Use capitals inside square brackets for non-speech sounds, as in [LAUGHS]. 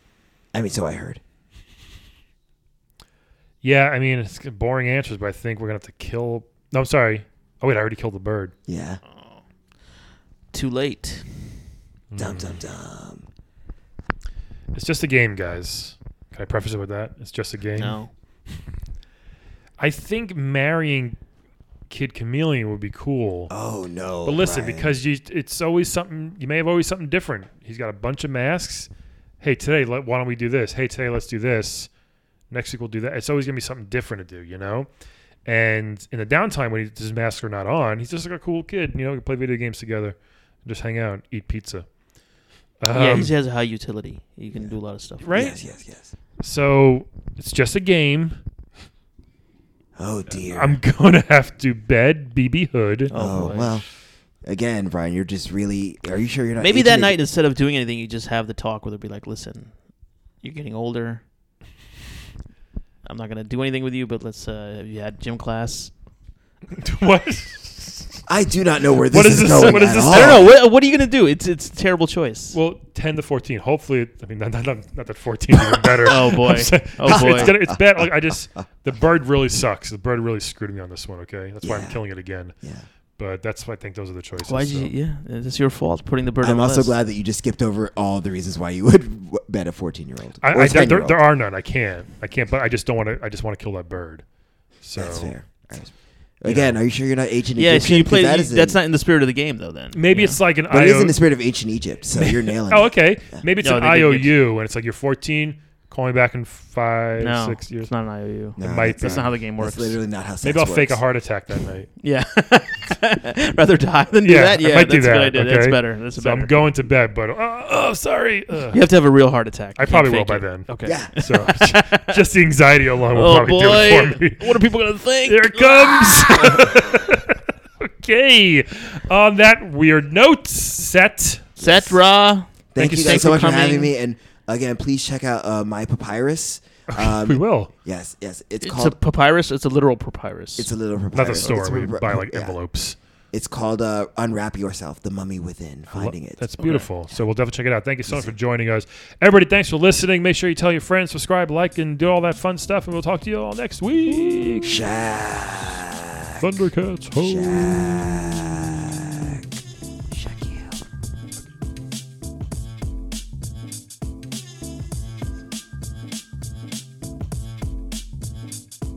I mean, so I heard. Yeah, I mean, it's boring answers, but I think we're gonna have to kill. No, I'm sorry. Oh wait, I already killed the bird. Yeah. Too late. Dum dum Mm. dum. It's just a game, guys. Can I preface it with that? It's just a game. No. I think marrying Kid Chameleon would be cool. Oh no. but listen, Brian. because you, it's always something. You may have always something different. He's got a bunch of masks. Hey, today, let, why don't we do this? Hey, today, let's do this. Next week, we'll do that. It's always gonna be something different to do, you know. And in the downtime when he, his masks are not on, he's just like a cool kid. You know, we can play video games together, just hang out, eat pizza. yeah, Um, he has a high utility. You can do a lot of stuff. right? Yes, yes, yes. So it's just a game. Oh dear. I'm [LAUGHS] gonna have to bed BB Hood. Oh, oh boy. well. Again, Brian, you're just really. Are you sure you're not? Maybe that aging? night, instead of doing anything, you just have the talk where they'll be like, "Listen, you're getting older. I'm not gonna do anything with you, but let's. Uh, have you had gym class? [LAUGHS] what? I do not know where this What is is this- going. what is at this- all. I don't know. What, what are you gonna do? It's it's a terrible choice. Well, ten to fourteen. Hopefully, I mean, not, not, not not that fourteen is [LAUGHS] even better. Oh, boy. I'm saying- Oh, it's, It's, boy. gonna- it's bad. Like I just, the bird really sucks. The bird really screwed me on this one. Okay, that's why I'm Yeah. killing it again. Yeah. But that's why I think those are the choices. Why would so. you? Yeah, it's your fault putting the bird. on I'm the also list. glad that you just skipped over all the reasons why you [LAUGHS] would w- bet a 14 year old. I, I, there, there, there are none. I can't. I can't. But I just don't want to. I just want to kill that bird. So That's fair. Alright. Again, are you sure you're not ancient Yeah, Egyptian? so you 'Cause play. that you- is that's in- not in the spirit of the game, though. Then maybe you it's know? like an But it is IO in the spirit of ancient Egypt, [LAUGHS] so you're nailing. Oh, it. okay. Maybe it's No, an they did get- IOU, and it's like you're 14. Call me back in five, no, six years. It's not an IOU. No, it might that's That's be. not how the game That's works. literally not how. Sex Maybe I'll works. fake a heart attack that night. Yeah, [LAUGHS] rather die than [LAUGHS] do Yeah, that. I Yeah, might that's do that, a good idea. That's okay? better. That's so better. I'm going to bed, but oh, oh sorry. [LAUGHS] Ugh. you have to have a real heart attack. I You can't probably will fake by it. then. [LAUGHS] Okay. Yeah. So just the anxiety alone will Oh probably do it for me. boy! What are people gonna [LAUGHS] think? Here it comes. [LAUGHS] okay. On that weird note, set. Set raw. Thank, you you so guys so much much for for having coming. me, and Again, please check out uh, my papyrus. Um, [LAUGHS] we will. Yes, yes. It's It's, a called. papyrus. It's a literal papyrus. it's a little papyrus. Not the It's store. We a- buy like yeah. envelopes. It's called uh, "Unwrap Yourself: The Mummy Within." Finding it. That's beautiful. So we'll definitely check it out. Thank you so much for joining us. Everybody, thanks for listening. Make sure you tell your friends, subscribe, like, and do all that fun stuff. And we'll talk to you all next week. Shaq. Thundercats. Ho. Shaq. Shaquille.